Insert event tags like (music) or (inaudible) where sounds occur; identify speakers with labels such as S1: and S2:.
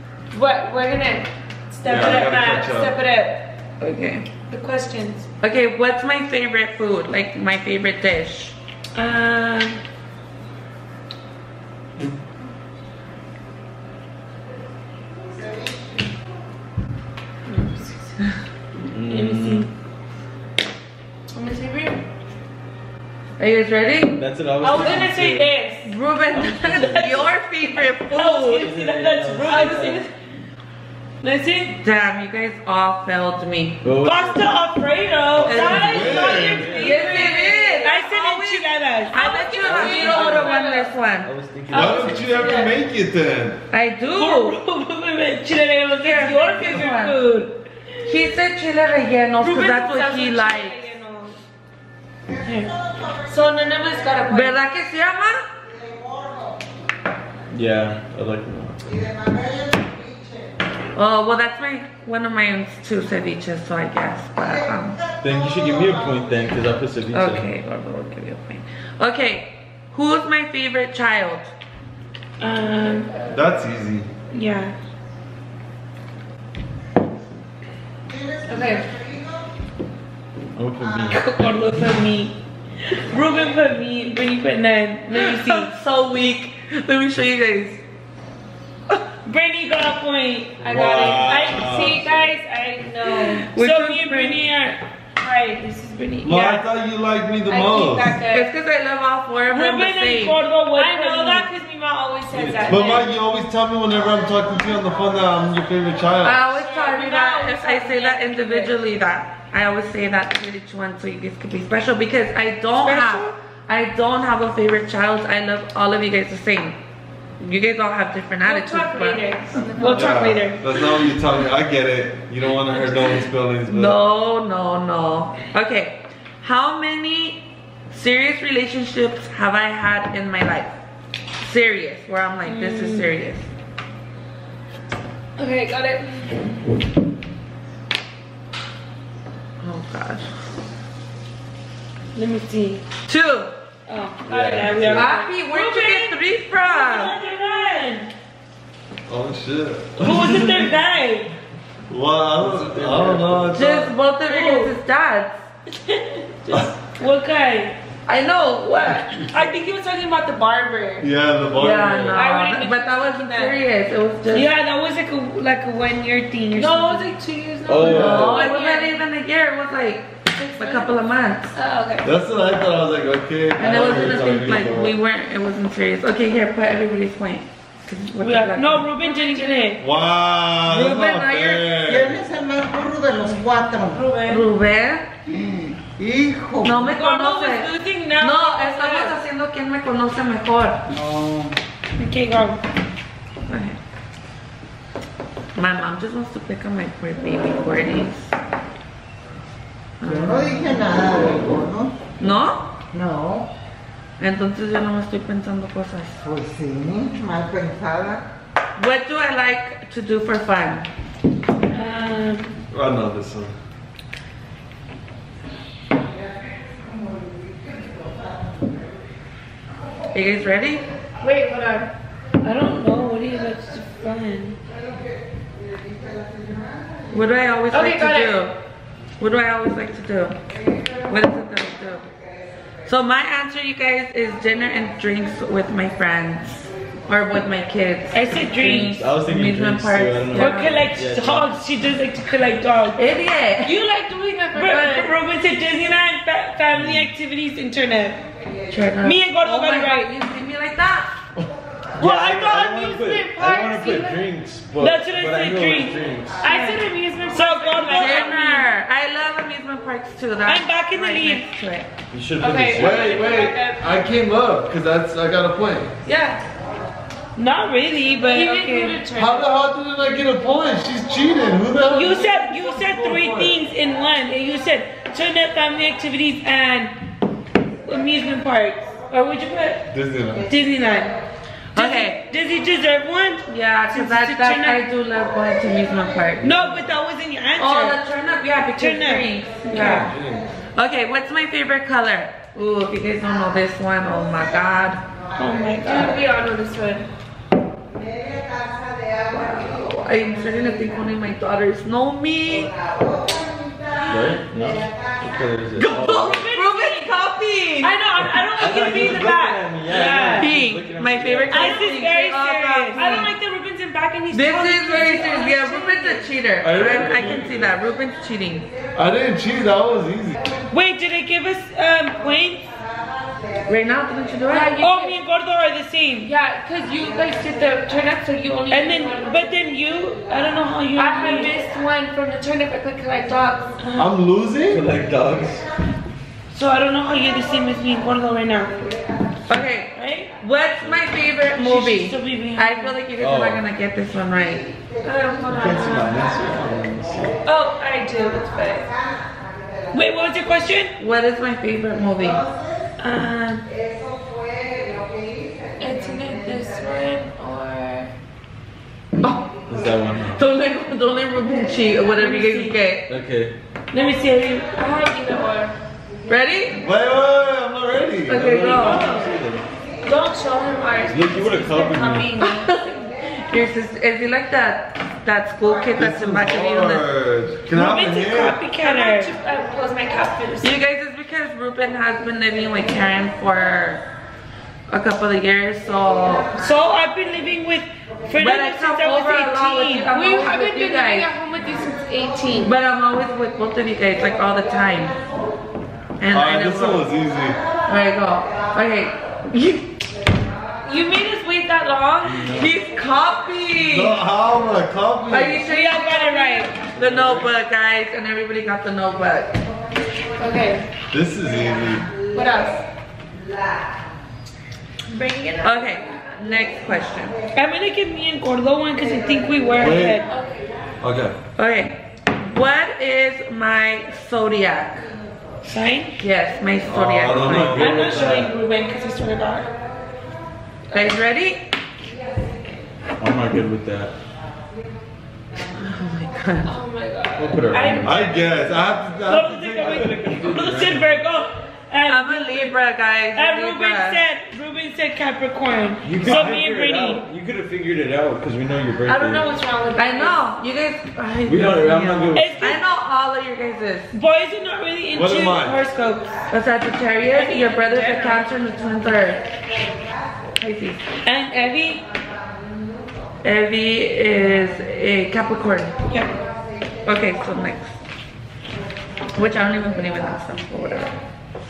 S1: What? We're gonna step
S2: Yeah,
S1: it up, Matt.
S2: up.
S1: Step it up.
S3: Okay.
S1: The questions.
S3: Okay, what's my favorite food? Like my favorite dish?
S4: Um, let me see.
S5: Mm,
S3: Are you guys ready?
S5: That's it. I was,
S4: I was gonna say
S5: too.
S4: this.
S3: Ruben, (laughs) your favorite (laughs)
S4: I was
S3: food.
S4: gonna say that. That's Ruben's. Listen,
S3: Damn, you guys all failed me.
S4: Pasta alfredo. That is not your favorite.
S3: Yes, it is.
S4: I said enchiladas.
S3: I bet you Ramiro would have won this
S5: I
S3: one.
S5: was thinking.
S2: Why don't you have to make it then?
S3: I (laughs) do.
S4: Enchiladas is your favorite food.
S3: He said chile rellenos because that's what he
S4: chile
S3: likes.
S1: So none of us got a point.
S3: ¿Verdad que se llama?
S5: Yeah, I like it.
S3: Oh, well, that's my one of my two ceviches, so I guess. But um,
S5: Then you should give me a point then, because I put ceviche.
S3: okay, well, we'll give you a point. Okay, who's my favorite child?
S4: Um,
S2: That's easy.
S4: yeah.
S1: Okay.
S5: I'm gonna put B.
S4: Gordo for me. Ruben for me. Brittany for none. Let me see. (laughs)
S3: I'm so weak. Let me show you guys. (laughs)
S4: Brittany got a point.
S1: I got
S2: Wow.
S1: it. I see, guys. I know.
S3: Which
S4: so
S3: one's
S4: me and
S3: Brittany?
S4: Brittany are right. This is Brittany.
S2: Ma, I thought you liked me the
S1: I
S2: most.
S3: It's because I love all four of them the same.
S1: I know that because my mom always says that.
S2: But Ma, you always tell me whenever I'm talking to you on the phone that I'm your favorite child.
S3: I always tell you that if I say that individually that I always say that to each one so you guys could be special because I don't
S4: Special?
S3: have I don't have a favorite child. I love all of you guys the same. You guys all have different
S1: We'll
S3: attitudes,
S1: talk
S3: but
S1: later.
S4: We'll talk later.
S2: That's not what you're telling me. I get it. You don't want to hurt no one's feelings. But
S3: no, no, no. Okay, how many serious relationships have I had in my life? Serious, where I'm like, this is mm. serious.
S1: Okay, got it.
S3: Oh gosh,
S4: Let me see.
S3: two.
S4: Oh,
S5: Yeah.
S4: yeah, we are.
S3: Happy, where'd you get three from?
S2: Oh shit.
S4: Who was it third guy?
S2: Well, I don't, I don't know. I
S3: Just
S2: thought-
S3: both of you guys' dads. (laughs)
S4: What guy?
S3: I know what.
S1: I think he was talking about the barber.
S2: yeah, the bar.
S3: Yeah, no,
S1: I
S3: but that wasn't
S1: that.
S3: serious. It was just.
S4: Yeah, that was like a like a one year thing or
S1: No, it was like two years now.
S5: Oh.
S3: No,
S1: One
S3: it wasn't
S1: year.
S3: even a year. It was like
S1: Six
S3: a couple of months.
S1: Oh, okay.
S2: That's what I thought. I was like, okay.
S3: And it wasn't a thing, like, we weren't, it wasn't serious. Okay, here, put everybody's point. 'Cause what
S4: We are- no, Ruben didn't get it.
S2: Wow,
S3: Ruben,
S2: not
S3: now you're-
S2: fair.
S6: ¿Quién es el más burro de los cuatro?
S4: Ruben.
S3: Rubén,
S6: Hijo.
S3: no me
S4: Gordo
S3: conoce. No, estamos haciendo quién me conoce mejor.
S6: No.
S4: Okay, go.
S3: My mom just wants to pick on my poor baby Courtney's.
S6: Yo no dije nada del gordo.
S3: ¿No?
S6: No.
S3: Entonces yo no me estoy pensando cosas.
S6: Pues sí, mal pensada.
S3: What do I like to do for fun?
S4: Um,
S2: I know this one.
S3: Are you guys ready?
S1: Wait, hold on.
S4: I don't know. What do you like to fun?
S3: What do I always
S1: Okay,
S3: like to
S1: it.
S3: do? What do I always like to do? What is it that I do? So my answer, you guys, is dinner and drinks with my friends or with my kids.
S4: I said drinks.
S5: I was thinking
S3: amusement
S5: drinks too, I don't know.
S4: Or collect
S5: Yeah.
S4: dogs. She does like to collect dogs.
S3: Idiot.
S1: You like doing that for
S4: Ru-
S1: fun.
S4: Ruben said Disneyland, fa- family activities, internet.
S3: Try
S4: Me and Gordo
S3: oh
S4: got
S3: my
S4: it right.
S3: You see me like that?
S4: Well,
S5: Yeah,
S4: I
S5: I
S4: thought
S5: don't wanna
S4: amusement
S5: put- I don't
S4: parks.
S5: want to put
S4: know?
S5: drinks, but,
S4: That's what I
S5: but
S4: said,
S5: I know
S4: drinks.
S5: it's drinks.
S1: I said amusement
S4: So
S1: park.
S4: Gordo
S3: Dinner. I love amusement parks too. That's
S4: I'm back in the
S3: right
S4: lead.
S3: next to it.
S5: You should put
S1: Okay.
S5: this.
S2: Wait, wait. I came up because that's I got a point.
S1: Yeah.
S4: Not really, but
S1: He
S4: okay.
S2: How the hell didn't I get a point? She's cheating. Who the hell?
S4: You said you said three things in one. And you said internet, family activities, and amusement parks. Or would you put
S2: Disneyland.
S4: Disneyland? Does
S3: Okay.
S4: Does he deserve one?
S3: Yeah, because
S4: I,
S3: that,
S4: it's a
S3: that
S4: turn-up.
S3: I do love going to amusement parks.
S4: No, but that wasn't your answer.
S3: Oh, the turnip, yeah, because
S4: Turnip.
S3: drinks. Yeah. Okay, what's my favorite color? Ooh, if you guys don't know this one, oh my god.
S4: oh my god.
S1: we all know this one.
S3: I'm starting to think only my daughters know me.
S5: Right? No? What color is it?
S3: Oh, Ruben's copying.
S4: I know. I, I don't like it being in the back.
S5: Yeah.
S3: Pink, my favorite color.
S4: This is very serious.
S3: God,
S4: I don't like the ribbons in back and he's
S3: This is very serious. Yeah, Ruben's a cheater.
S2: I know.
S3: I, I can see that. Ruben's cheating.
S2: I didn't cheat. That was easy.
S4: Wait, did it give us um points?
S3: Right now, didn't you do
S1: Yeah,
S3: it?
S1: you
S4: Oh,
S1: did.
S4: me and Gordo are the same.
S1: Yeah, because you guys did the turnip, so you only
S4: And then,
S1: one.
S4: but then you, I don't know how you.
S1: I had missed one from the turnip. I could collect dogs.
S2: I'm losing?
S5: like dogs.
S4: So I don't know how you're the same as me and Gordo right now,
S3: Okay.
S4: Right?
S3: What's my favorite movie?
S4: should be
S3: I feel like you guys are not
S5: Oh.
S3: gonna get this one right.
S1: Hold on.
S5: Can't see my Instagram.
S1: Oh, I do. It's fine.
S4: Wait, what was your question?
S3: What is my favorite movie?
S4: Um,
S1: Internet this one or
S3: Oh,
S5: Is that one?
S3: don't let don't let Ruben cheat or whatever you guys get.
S5: Okay.
S4: let me see.
S1: I have either or.
S3: Ready?
S2: Wait, wait, wait, I'm not ready.
S3: Okay, go.
S1: Don't show him ours.
S5: Look, you would've copied me.
S1: Coming.
S3: Your sister, is he like that that school kid that's in back of you? in the-
S2: Hard. Can I have
S4: Ruben's
S2: a
S4: a?
S1: I'm going
S4: copycatter.
S1: to uh, close my cap for this.
S3: You guys, it's because Ruben has been living with Karen for a couple of years, so.
S4: So I've been living with
S3: But I
S4: Fernando since
S3: come
S4: I
S3: over a lot with
S4: was
S3: you.
S4: 18.
S3: I'm
S1: We
S3: always
S1: haven't been living at home with you since 18.
S3: But I'm always with both of you guys, like all the time. And I
S2: Alright, this one was easy.
S3: Alright, go. Okay. (laughs)
S1: You made us wait that long?
S3: He's copying.
S2: No, how am I copying?
S3: Are you sure you
S4: all got it right.
S3: The notebook, guys, and everybody got the notebook.
S1: Okay.
S2: This is easy.
S1: What else? Bringing it up.
S3: Okay, next question.
S4: I'm gonna give me and Gordo one because I think we were
S2: Wait.
S4: ahead.
S2: Okay.
S3: Okay, what is my zodiac?
S4: Sign?
S3: Yes, my oh, zodiac
S2: Oh, I don't
S3: sign.
S2: know.
S4: I'm not showing
S2: that.
S4: Ruben because I swear to God.
S3: Guys, ready?
S5: I'm not good with that.
S3: Oh my god.
S1: Oh my god.
S5: We'll put it
S4: I-
S2: I guess. I have to. I have to
S4: said,
S2: take
S4: Gordo said Virgo. And,
S3: I'm a Libra, guys.
S4: and Ruben said, Ruben said Capricorn.
S5: You
S4: So
S5: could
S4: me and Brittany.
S5: You could have figured it out because we know your birthday.
S1: I don't know what's wrong with
S3: I know. You guys. I
S5: We don't. I'm not good. with-
S4: It's
S3: I
S4: just,
S3: know all of your guys'.
S4: boys are not really into
S2: am I?
S4: horoscopes.
S3: A Sagittarius, your brother's a Cancer, and the twins are Pisces.
S4: And Evie,
S3: Evie is a Capricorn.
S4: yeah.
S3: Okay, so next. Which I don't even believe in that stuff, but whatever.